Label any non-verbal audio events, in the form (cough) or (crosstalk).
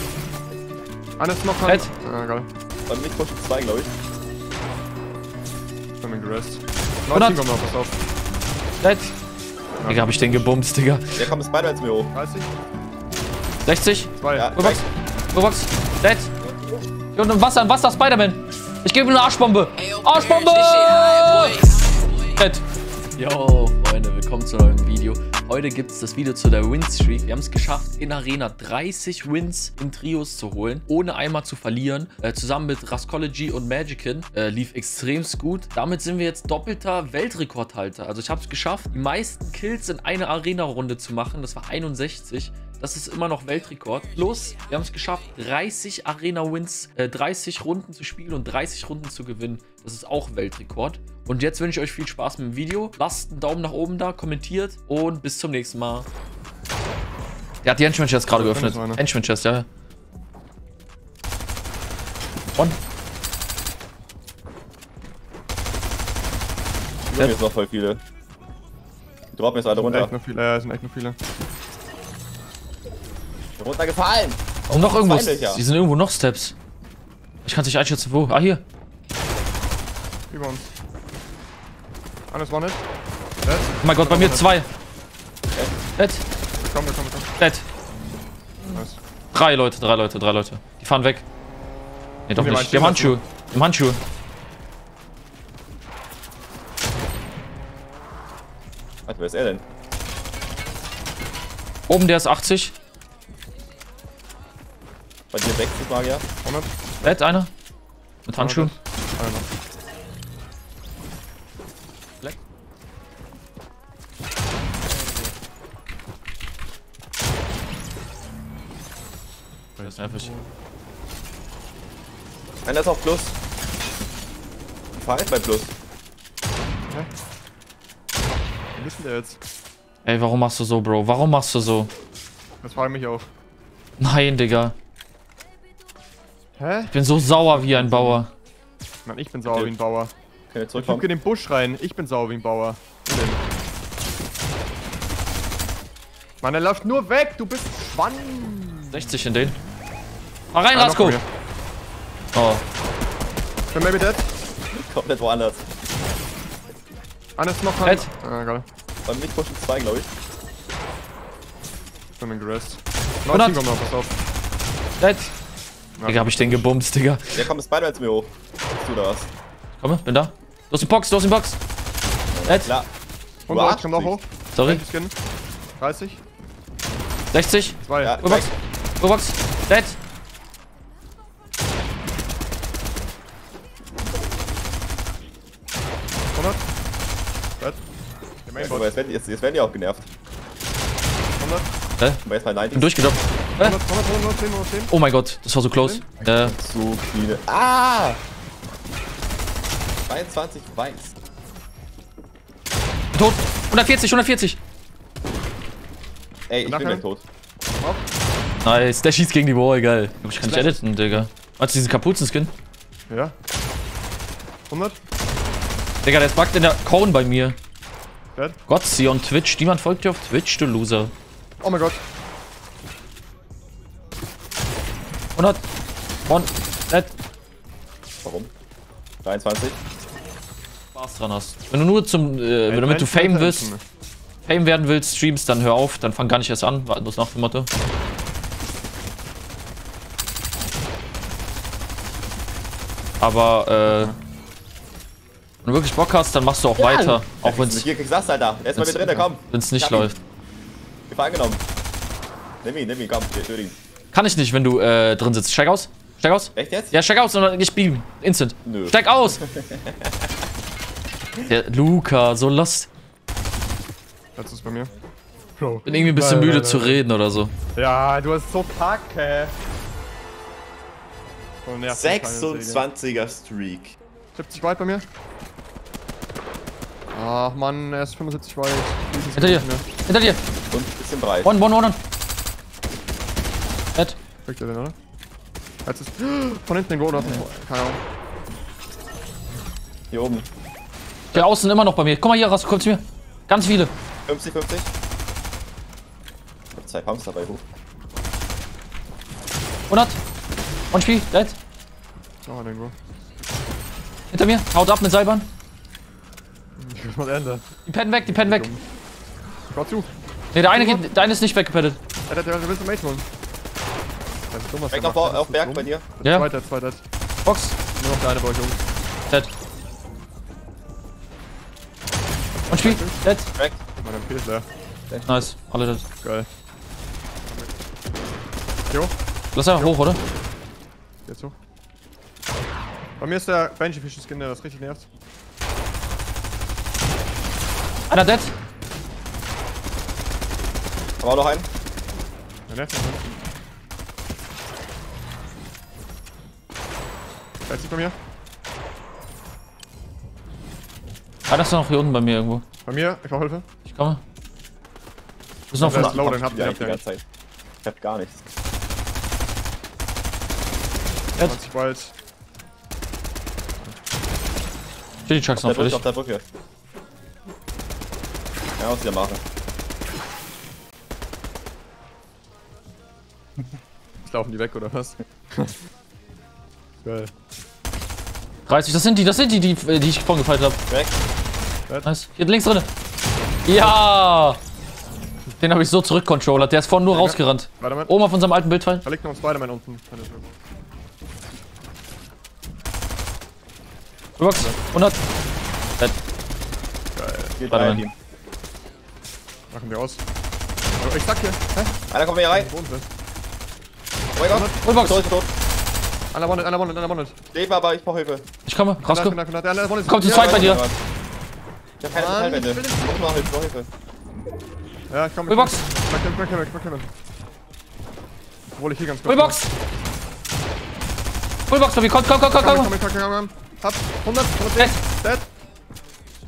Eines noch. Ja, egal. Und mich pushen zwei, glaube ich. Ich bin gerest. 100. 90 kommt noch, pass auf. Dead. Digga, hab ich den gebumst, Digga. Der kommt Spider jetzt mir hoch. 30. 60. 2. Ja, Robox. Robox. Dead. Hier unten im Wasser, im Wasser, Spider-Man. Ich gebe ihm eine Arschbombe. Arschbombe! Dead. Yo, willkommen zu einem neuen Video. Heute gibt es das Video zu der Win-Streak. Wir haben es geschafft, in Arena 30 Wins in Trios zu holen, ohne einmal zu verlieren. Äh, zusammen mit Rascology und Magickin. Äh, lief extremst gut. Damit sind wir jetzt doppelter Weltrekordhalter. Also ich habe es geschafft, die meisten Kills in einer Arena-Runde zu machen. Das war 61. Das ist immer noch Weltrekord. Plus, wir haben es geschafft, 30 Arena-Wins, äh, 30 Runden zu spielen und 30 Runden zu gewinnen. Das ist auch Weltrekord. Und jetzt wünsche ich euch viel Spaß mit dem Video. Lasst einen Daumen nach oben da, kommentiert und bis zum nächsten Mal. Der hat die Henchman Chest gerade geöffnet. Henchman Chest, ja. Und Hier sind jetzt noch voll viele. Die droppen jetzt alle runter. echt noch viele. Ja, sind echt noch viele. Runtergefallen! und noch irgendwo. Löcher. Die sind irgendwo noch Steps. Ich kann es nicht einschätzen, wo. Ah, hier. Über uns. Eines war nicht. Dead. Oh mein Gott, bei mir zwei. Dead. Komm, komm, komm. Dead. Nice. Drei Leute, drei Leute, drei Leute. Die fahren weg. Nee, doch Die nicht. Die haben Handschuhe. Die haben Handschuhe. Warte, wer ist er denn? Oben der ist 80. 60 Magier. 100. Dead, einer. Mit Handschuhen. Einer noch. Das ist einfach. Einer ist auf Plus. Fahr bei Plus. Wo bist denn der jetzt? Ey, warum machst du so, Bro? Warum machst du so? Das frage ich mich auch. Nein, Digga. Hä? Ich bin so sauer wie ein Bauer. Mann, ich bin sauer wie ein Bauer. Können wir Ich in den Busch rein. Ich bin sauer wie ein Bauer. In den. Mann, er läuft nur weg. Du bist Schwann. 60 in den. Fahr rein, noch Rasko! Oh. Ich bin maybe dead. Komplett woanders. Eines noch. Dead. Ah, egal. Und mich pushen zwei, glaube ich. Ich bin gerest. 100. 90 kommt noch, pass auf. Dead. Digga, hab ich den gebumst, Digga. Der kommt Spider jetzt mir hoch. Bist du da was? Komm, bin da. Du hast einen Box, du hast einen Box. Dead. Klar. Und Du Arsch kommt noch hoch. Sorry. Skin. 30. 60. 2. Ja, Box. Box. Dead. Dead. Der Aber Mainbot. jetzt werden, die, jetzt, jetzt werden die auch genervt. 100. Hä? Aber jetzt mal 90. Bin durchgedoppt. 100, 100, 110, 110. Oh mein Gott, das war so close. Äh, So viele. Ah! 22 weiß. tot. 140, 140. Ey, ich bin gleich tot. Nice, der schießt gegen die Wall, geil. Ich kann nicht editen, Digga. Meinst du diesen Kapuzenskin? Ja. 100. Digga, der ist buggt in der Cone bei mir. Dead. Gott, sie on Twitch. Niemand folgt dir auf Twitch, du Loser. Oh mein Gott. 100. One. Dead. Warum? 23. Spaß dran hast. Wenn du nur zum, äh, wenn damit du Fame willst, Fame werden willst, streamst, dann hör auf, dann fang gar nicht erst an. Warte, das nach dem Motto. Aber, äh, wenn du wirklich Bock hast, dann machst du auch weiter. Auch wenn es Hier, kriegst du das, Alter. Er ist mal wieder drin, komm. nicht Ich hab ihn. läuft. Wir angenommen. Nimm ihn, nimm ihn, komm. Wir töten ihn. Kann ich nicht, wenn du äh, drin sitzt. Steig aus. Steig aus. Echt jetzt? Ja, steig aus und dann ich beam. Instant. Nö. Steig aus! (laughs) Der Luca, so lost. Das ist bei mir. Bro. Bin irgendwie ein bisschen Nein, müde nein, zu nein. reden oder so. Ja, du hast so kacke. So nervt mich keine Säge. 26er Streak. 70 weit bei mir. Ach man, er ist 75 weit. Hinter dir. Hinter dir. Und ein bisschen breit. One, one, one, one. Kriegt er den, oder? Jetzt ist (gasps) von hinten den Go oder? Keine Ahnung. Hier oben. Hier außen immer noch bei mir. Komm mal hier raus, komm zu mir. Ganz viele. 50, 50. Ich hab zwei Pumps dabei hoch. 100. Und Spiel, dead. Oh, irgendwo. Hinter mir. Haut ab mit Seilbahn. Ich will mal Ende. Die pennen weg, die pennen weg. Gott zu. Ne, der eine, geht, der eine ist nicht weggepettet. Ja, der, der, der willst du Mate holen. Das ist dumm, was Weg auf, macht. Auf ist Berg dumm. bei dir. Ja, Zweiter, zweiter. Box. Nur noch der eine bei euch, Jungs. Dead. Und Spiel, dead. Weg. Mein MP ist leer. Nice, alle dead. Geil. Jo, Lass er hoch, oder? jetzt hoch. Bei mir ist der Banshee Fish Skin, der das richtig nervt. Einer dead. Aber auch noch einen. Der nervt mich. nicht. Der ist bei mir. Einer ist noch hier unten bei mir irgendwo. Bei mir, ich brauch Hilfe. Ich komme. Wir sind noch von low, den habt ihr, die ganze Zeit. Ich hab gar nichts. dead. 20 Wild. Chili Chucks noch für dich. Auf der Brücke. Ja, was wieder machen. Jetzt (laughs) laufen die weg, oder was? (laughs) Geil. 30, das sind die, das sind die, die, die ich vorhin gefeiert habe. Weg. Nice. Hier links drin. Ja! Den habe ich so zurückcontrollert. Der ist vorhin nur rausgerannt. Warte mal. Oben auf unserem alten Bildfall. Da liegt noch ein Spider-Man unten. Rebox. 100. Dead. Geil. Team. Machen wir aus. Ich sag hier. Hä? Einer kommt hier rein. Oh mein Gott. Rebox. Tot, tot. Einer wanted, einer wanted, einer wanted. Lebe, aber ich brauch Hilfe. Ich komme. Rasko. Kommt zu Ja, zweit bei dir. Ich hab keine Metallwände. ich will Ich den- brauch noch Hilfe, ich brauch Hilfe. Ja, ich komm. Rebox. Back him, back him, back him. Obwohl ich hier ganz kurz. Fullbox. Fullbox, Tobi. Komm, komm, komm, komm, Komm, komm. komm, komm, komm. Hab 100, 100, Dead.